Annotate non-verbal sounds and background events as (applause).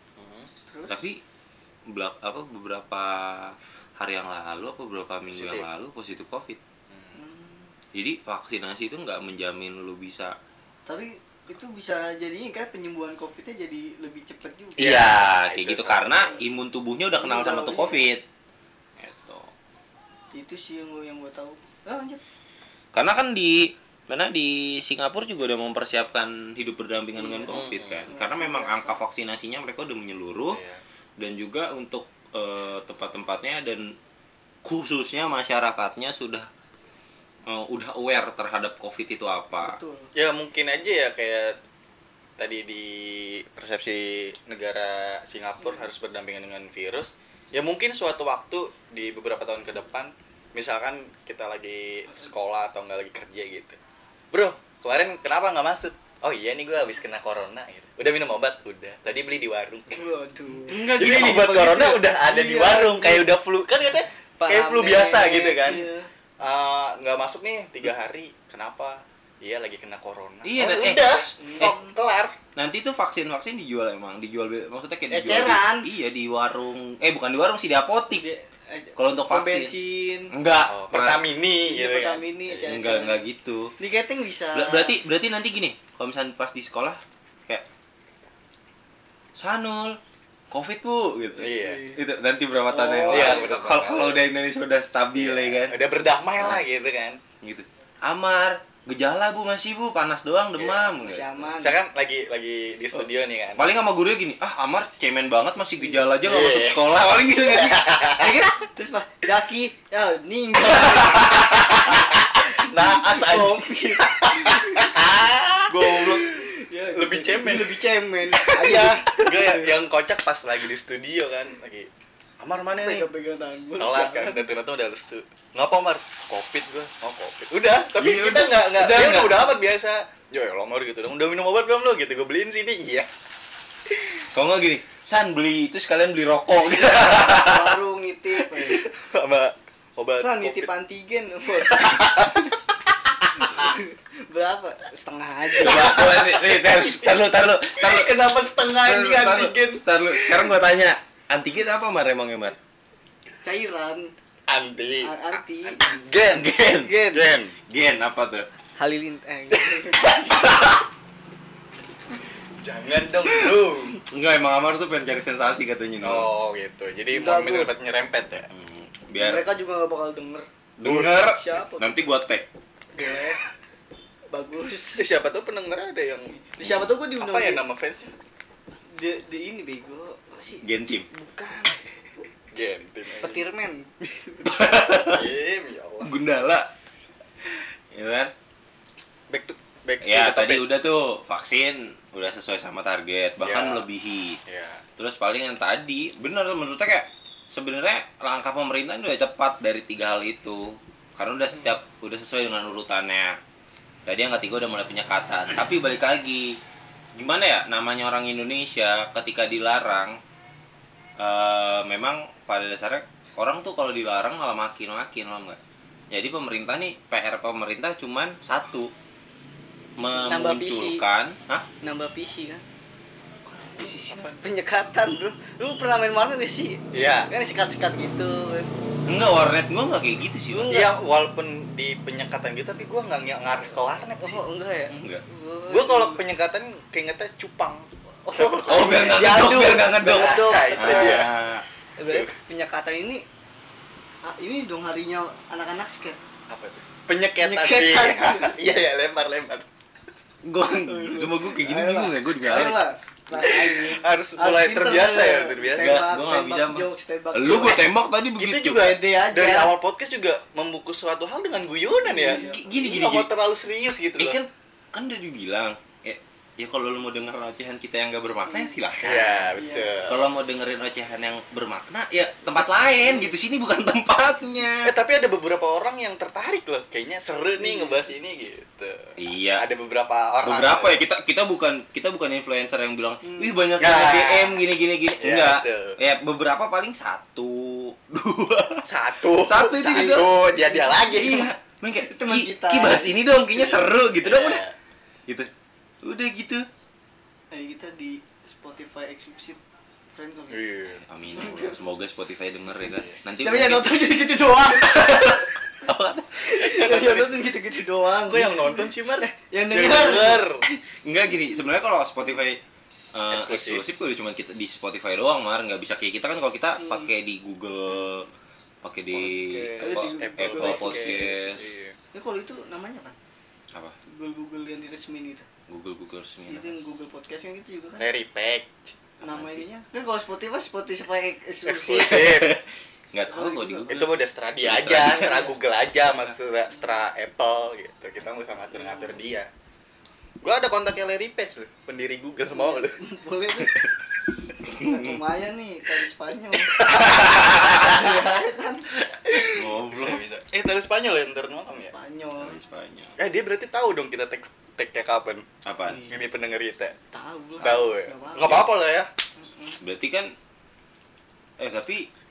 Hmm. terus tapi belak apa beberapa hari yang lalu apa beberapa minggu yang Positif. lalu positif covid Hmm, jadi vaksinasi itu nggak menjamin lu bisa tapi itu bisa jadinya kan penyembuhan covidnya jadi lebih cepet juga Iya, Iya, kayak itu gitu sama. karena imun tubuhnya udah kenal Udah, sama tuh iya. COVID. Gitu. itu sih yang gua yang gua tahu Ah, lanjut Karena kan di mana di Singapura juga udah mempersiapkan hidup berdampingan dengan Iya. COVID kan. Mm-mm. Karena memang Biasa. angka vaksinasinya mereka udah menyeluruh Iya. dan juga untuk eh, tempat-tempatnya dan khususnya masyarakatnya sudah eh, udah aware terhadap COVID itu apa. betul Ya mungkin aja ya kayak Hmm. tadi di persepsi negara Singapura harus berdampingan dengan virus. ya mungkin suatu waktu di beberapa tahun ke depan misalkan kita lagi sekolah atau nggak lagi kerja gitu bro kemarin kenapa nggak masuk oh iya nih gue habis kena corona gitu udah minum obat udah tadi beli di warung Waduh. Enggak jadi obat corona udah ada di Iya, warung anjing. kayak udah flu kan katanya kayak Paham flu deh, biasa gitu kan iya. Eh, nggak masuk nih tiga hari kenapa iya lagi kena corona Iya, Oh, dan- eh, udah Mm. eh. Oh, kelar Nanti tuh vaksin-vaksin dijual emang, dijual be- maksudnya kayak dijual. di- Eceran. iya di warung. Eh bukan di warung sih di apotik. Eh, Kalau untuk Pom vaksin. bensin, Enggak. Nah, oh, Pertamini iya, Eh. gitu kan Pertamini, eceran- Enggak, enggak gitu. Di catering bisa. Ber- berarti berarti nanti gini, kalau misalnya pas di sekolah kayak Sanul, Covid Bu gitu. iya Itu nanti berapa tahun yang Oh, lalu. iya, betul. kalau kalau udah Indonesia udah stabil ya kan. udah berdamai lah gitu kan Gitu. Amar, gejala Bu masih Bu, panas doang, demam. masih gitu. aman. misalkan lagi lagi di studio nih kan Paling sama gurunya gini, ah Amar cemen banget masih gejala aja gak Iya. masuk sekolah Paling gitu gak sih? Ya kan? Terus Pak, Daki, ya ninggal. (laughs) naas (laughs) anjing Goblok Ya, Lebih gitu. cemen. Lebih cemen. iya gue yang, yang kocak pas lagi di studio kan lagi kamar mana nih Pegang-pegang tangan gua, telat kan dan ternyata udah lesu ngapa Mar? covid gue oh covid udah tapi Iya, kita udah. nggak nggak Udah, dia nggak. udah amat biasa yo ya lo Mar gitu dong udah minum obat belum lo gitu gue beliin sini iya Kalau nggak gini, San beli itu sekalian beli rokok gitu (laughs) Warung nitip. eh. sama obat Salah covid. nitip antigen. (laughs) Bos. Berapa? Setengah aja. Coba, coba Iya, sih, nih, tes, tar lu, tar lu, tar lu kenapa setengah Nah, Tar lu, ini tar lu, antigen Tar lu, sekarang gua tanya Antigen apa Mar emangnya Mar? Cairan anti a- anti Gen Gen Gen. gen Gen apa tuh? (laughs) halilintar. jangan dong lu Enggak, emang Amar tuh pengen cari sensasi katanya no. oh gitu jadi Enggak, mau Bu. nyerempet nyerempet ya Hmm, Biar Mereka juga gak bakal denger. denger, Siapa? nanti gua tag Boleh. Bagus. Terus Eh, siapa tuh pendengar ada yang Siapa tuh gue diundang apa ya di- nama fansnya di, di ini bego. Apa sih? Gen Team Bukan. gen tim Petirmen. Tim, ya Allah Gundala Iya kan? back to back to Ya the tadi topic. udah tuh vaksin udah sesuai sama target bahkan Ya. melebihi. ya Terus paling yang tadi bener tuh, menurut saya kayak sebenarnya langkah pemerintah ini udah cepat dari tiga hal itu karena udah setiap udah sesuai dengan urutannya. Tadi yang ketiga udah mulai penyekatan tapi balik lagi gimana ya namanya orang Indonesia ketika dilarang eh, memang pada dasarnya orang tuh kalau dilarang malah makin makin loh enggak. Jadi pemerintah nih PR pemerintah cuman satu Nambah visi. memunculkan, Hah? Nambah PC kan. Apa? Penyekatan, Bro. Lu pernah main warnet gak sih? ya Kan sikat-sikat gitu. kan. Enggak warnet gua nggak kayak gitu sih gua nggak. Iya, walaupun di penyekatan gitu tapi gua nggak ng- ngarah ke warnet sih. Oh, enggak ya? Enggak. Gua kalau penyekatan keingetnya cupang. Oh, biar nggak ngedok, (laughs) Diaduk. biar nggak ngedok. Diaduk. Nah, itu dia. Ah. Berarti penyekatan ini ah, ini dong harinya anak-anak sih kayak Apa itu? Penyeketan. Penyeketan. (laughs) Iya. Iya, ya, lempar lempar. Gua semua gua kayak gini Ayolah. bingung ya gua juga. Ayolah. Nah, ini. Harus Harus mulai pinter, terbiasa ya, Bro. terbiasa. Enggak, Tembak, gua nggak tembak bisa, Bang. jokes, tembak Lu gua gitu jokes. tembak tadi Kita begitu. juga Pede aja. dari awal podcast juga membungkus suatu hal dengan guyonan ya. Iya. Gini, gini, Nggak mau gini. terlalu serius gitu Eh loh. kan kan udah dibilang ya, ya kalau lu mau denger ocehan kita yang gak bermakna ya silakan. Iya, betul. Kalau mau dengerin ocehan yang bermakna ya tempat lain gitu sini bukan (laughs) tempatnya. Eh tapi ada beberapa orang yang tertarik loh, kayaknya seru nih ngebahas ini gitu. Iya. Ada beberapa orang. Beberapa ya kita kita bukan kita bukan influencer yang bilang wih banyak Nggak. yang DM gini gini gini Hmm. Ya, enggak. betul. Ya beberapa paling satu, dua. Satu. Satu itu juga. Satu, dia dia lagi. (laughs) Iya. Mungkin kayak, Teman "Ki, kita." Ki bahas ini dong, kayaknya seru gitu dong udah. Iya. Gitu. Udah gitu. Eh, kita di Spotify exclusive friend kali. Iya. Amin. Allah. Semoga Spotify denger ya kan. Nanti Tapi yang mungkin- nonton gitu-gitu doang. Yang nonton gitu-gitu doang. Kok yang nonton sih, Mar? yang Yang denger. denger. enggak gini, sebenarnya kalau Spotify eh, Eksklusif. eksklusif udah cuma kita di Spotify doang, Mar, nggak bisa kayak kita kan kalau kita pakai di Google pakai di Oke. apa, Di Apple, Google Podcast Iya. Ini Ya, kalau itu namanya kan apa Google Google yang diresmin itu. Google Google semina Itu yang Google Podcast yang itu juga kan. Larry Pack. Nama Apaan sih? ininya. Kan kalau Spotify Spotify exclusive. (laughs) Eksklusif. nggak tahu kok di Google Itu mah udah setelah dia Udah aja, setelah dia. setelah Google aja, mas setelah, setelah Apple gitu. Kita nggak usah ngatur-ngatur dia. Gua ada kontaknya Larry Page loh, pendiri Google mau lu. Boleh tuh. lumayan nih kali Spanyol Iya, kan? Bisa, Goblok. bisa. Eh, dari Spanyol ya, ntar malam ya? Spanyol Dari Spanyol. Eh, dia berarti tahu dong kita tag tag-nya kapan. Apaan? Iya. Ini pendengar kita. tahu lah Tahu ya? Nggak apa-apa. Nggak apa-apa lah ya. (laughs) Berarti kan eh tapi